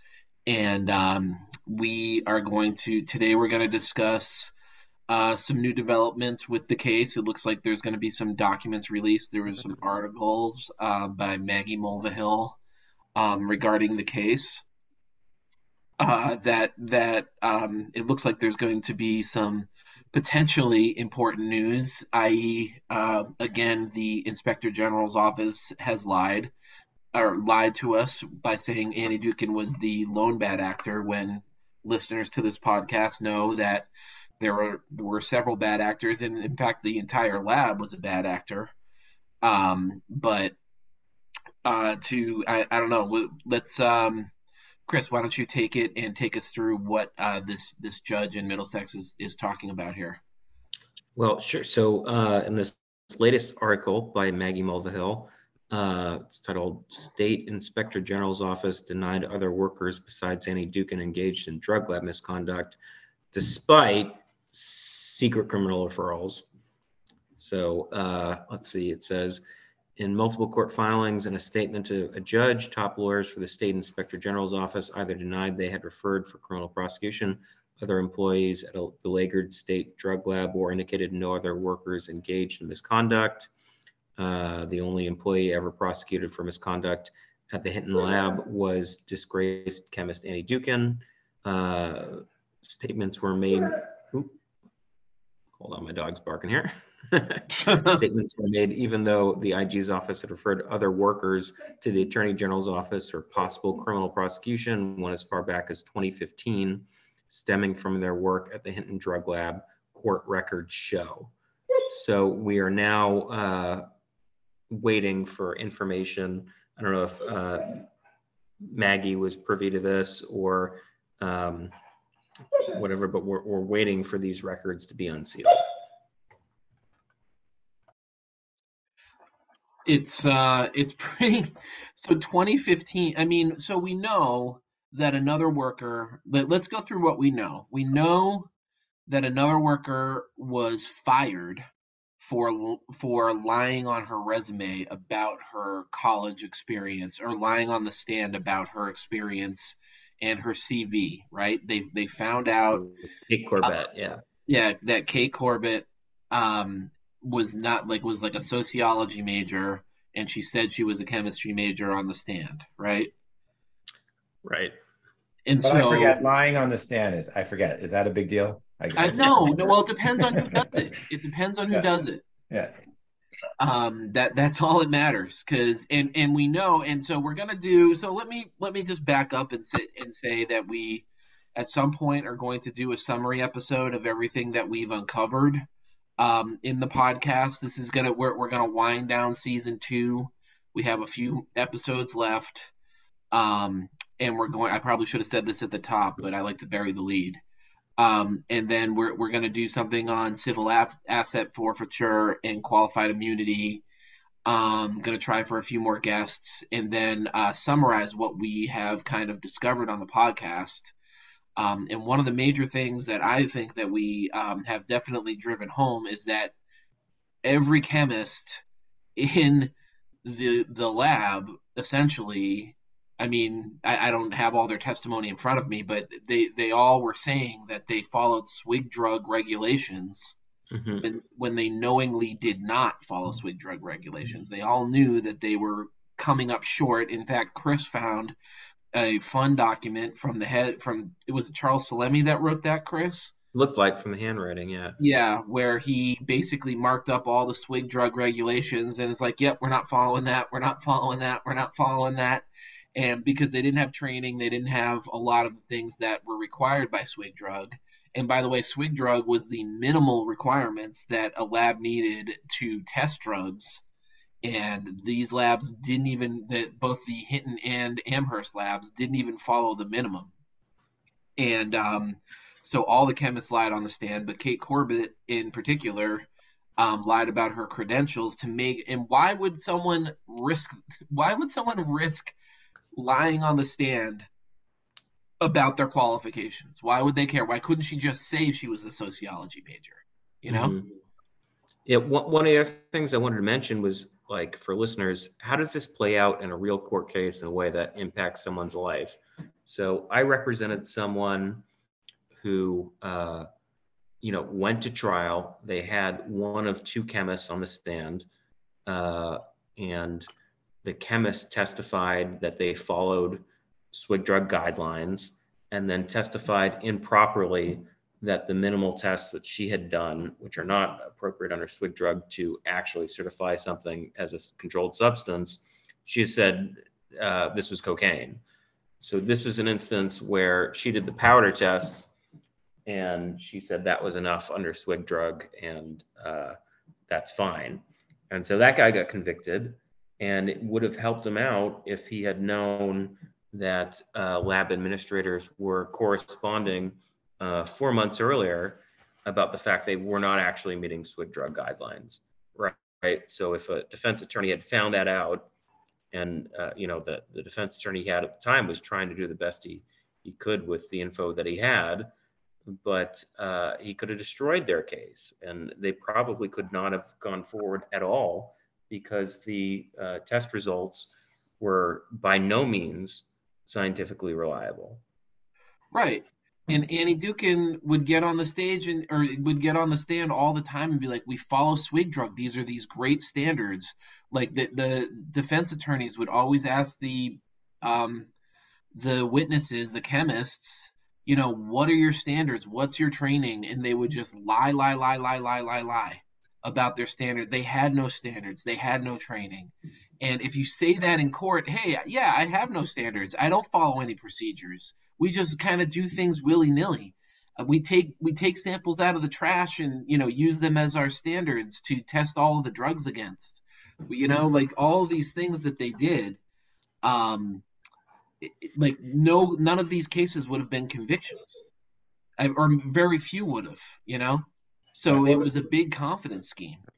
and um, we are going to today. We're going to discuss uh, some new developments with the case. It looks like there's going to be some documents released. There was some articles uh, by Maggie Mulvihill um, regarding the case. Uh, that that um, it looks like there's going to be some potentially important news, i.e., uh, again, the Inspector General's office has lied or lied to us by saying Annie Dookhan was the lone bad actor when listeners to this podcast know that there were there were several bad actors and in fact the entire lab was a bad actor um, but uh, to I, I don't know let's um, Chris, why don't you take it and take us through what uh, this this judge in Middlesex is, is talking about here? Well, sure. So uh, in this latest article by Maggie Mulvihill, uh, it's titled "State Inspector General's Office Denied Other Workers Besides Annie Dookhan Engaged in Drug Lab Misconduct, Despite Secret Criminal Referrals." So uh, let's see. It says in multiple court filings and a statement to a judge, top lawyers for the state inspector general's office either denied they had referred for criminal prosecution other employees at a beleaguered state drug lab or indicated no other workers engaged in misconduct. Uh, the only employee ever prosecuted for misconduct at the Hinton lab was disgraced chemist Annie Dookhan. Uh, statements were made. Hold on, my dog's barking here. Statements were made even though the IG's office had referred other workers to the Attorney General's office for possible criminal prosecution, one as far back as 2015, stemming from their work at the Hinton Drug Lab, court records show. So we are now uh, waiting for information. I don't know if uh, Maggie was privy to this or um, whatever, but we're, we're waiting for these records to be unsealed. It's uh it's pretty so 2015 I mean so we know that another worker let, let's go through what we know. We know that another worker was fired for for lying on her resume about her college experience or lying on the stand about her experience and her CV, right? They they found out Kate Corbett, uh, yeah. Yeah, that Kate Corbett um was not like was like a sociology major and she said she was a chemistry major on the stand, right? Right. And but so I forget lying on the stand is I forget. Is that a big deal? I, I no, no, well it depends on who does it. It depends on who yeah. does it. Yeah. Um that that's all that matters cuz and and we know and so we're going to do so let me let me just back up and sit and say that we at some point are going to do a summary episode of everything that we've uncovered um, in the podcast. This is gonna we're we're gonna wind down season two. We have a few episodes left, um, and we're going. I probably should have said this at the top, but I like to bury the lead. Um, and then we're we're gonna do something on civil asset forfeiture and qualified immunity. Um, to try for a few more guests and then uh, summarize what we have kind of discovered on the podcast um, and one of the major things that I think that we um, have definitely driven home is that every chemist in the the lab essentially I mean, I, I, don't have all their testimony in front of me, but they, they all were saying that they followed SWGDRUG regulations mm-hmm. when, when they knowingly did not follow SWGDRUG regulations. They all knew that they were coming up short. In fact, Chris found a fun document from the head from it was Charles Salemi that wrote that, Chris. Looked like from the handwriting, yeah. Yeah, where he basically marked up all the SWGDRUG regulations and it's like, yep, we're not following that, we're not following that, we're not following that. And because they didn't have training, they didn't have a lot of the things that were required by SWGDRUG. And by the way, SWGDRUG was the minimal requirements that a lab needed to test drugs and these labs didn't even that both the Hinton and Amherst labs didn't even follow the minimum. And um, so all the chemists lied on the stand, but Kate Corbett in particular um, lied about her credentials to make. And why would someone risk? Why would someone risk lying on the stand about their qualifications? Why would they care? Why couldn't she just say she was a sociology major? You know. Mm-hmm. Yeah, one, one of the other things I wanted to mention was like for listeners, how does this play out in a real court case in a way that impacts someone's life? So I represented someone who, uh, you know, went to trial. They had one of two chemists on the stand, uh, and the chemist testified that they followed SWGDRUG guidelines and then testified improperly that the minimal tests that she had done, which are not appropriate under SWGDRUG to actually certify something as a controlled substance, she said uh, this was cocaine. So this was an instance where she did the powder tests and she said that was enough under SWGDRUG and uh, that's fine. And so that guy got convicted and it would have helped him out if he had known that uh, lab administrators were corresponding uh, four months earlier about the fact they were not actually meeting SWGDRUG guidelines, right? right? So if a defense attorney had found that out, and uh, you know the the defense attorney he had at the time was trying to do the best he he could with the info that he had, but uh, he could have destroyed their case, and they probably could not have gone forward at all because the uh, test results were by no means scientifically reliable. Right and Annie Dookhan would get on the stage and or would get on the stand all the time and be like, "We follow SWGDRUG. These are these great standards." Like the the defense attorneys would always ask the um, the witnesses, the chemists, you know, what are your standards? What's your training? And they would just lie, lie, lie, lie, lie, lie, lie about their standard. They had no standards. They had no training. And if you say that in court, hey, yeah, I have no standards. I don't follow any procedures we just kind of do things willy nilly. Uh, we take we take samples out of the trash and you know use them as our standards to test all of the drugs against. You know, like all these things that they did. Um, like no, none of these cases would have been convictions, or very few would have. You know, so it was a big confidence scheme.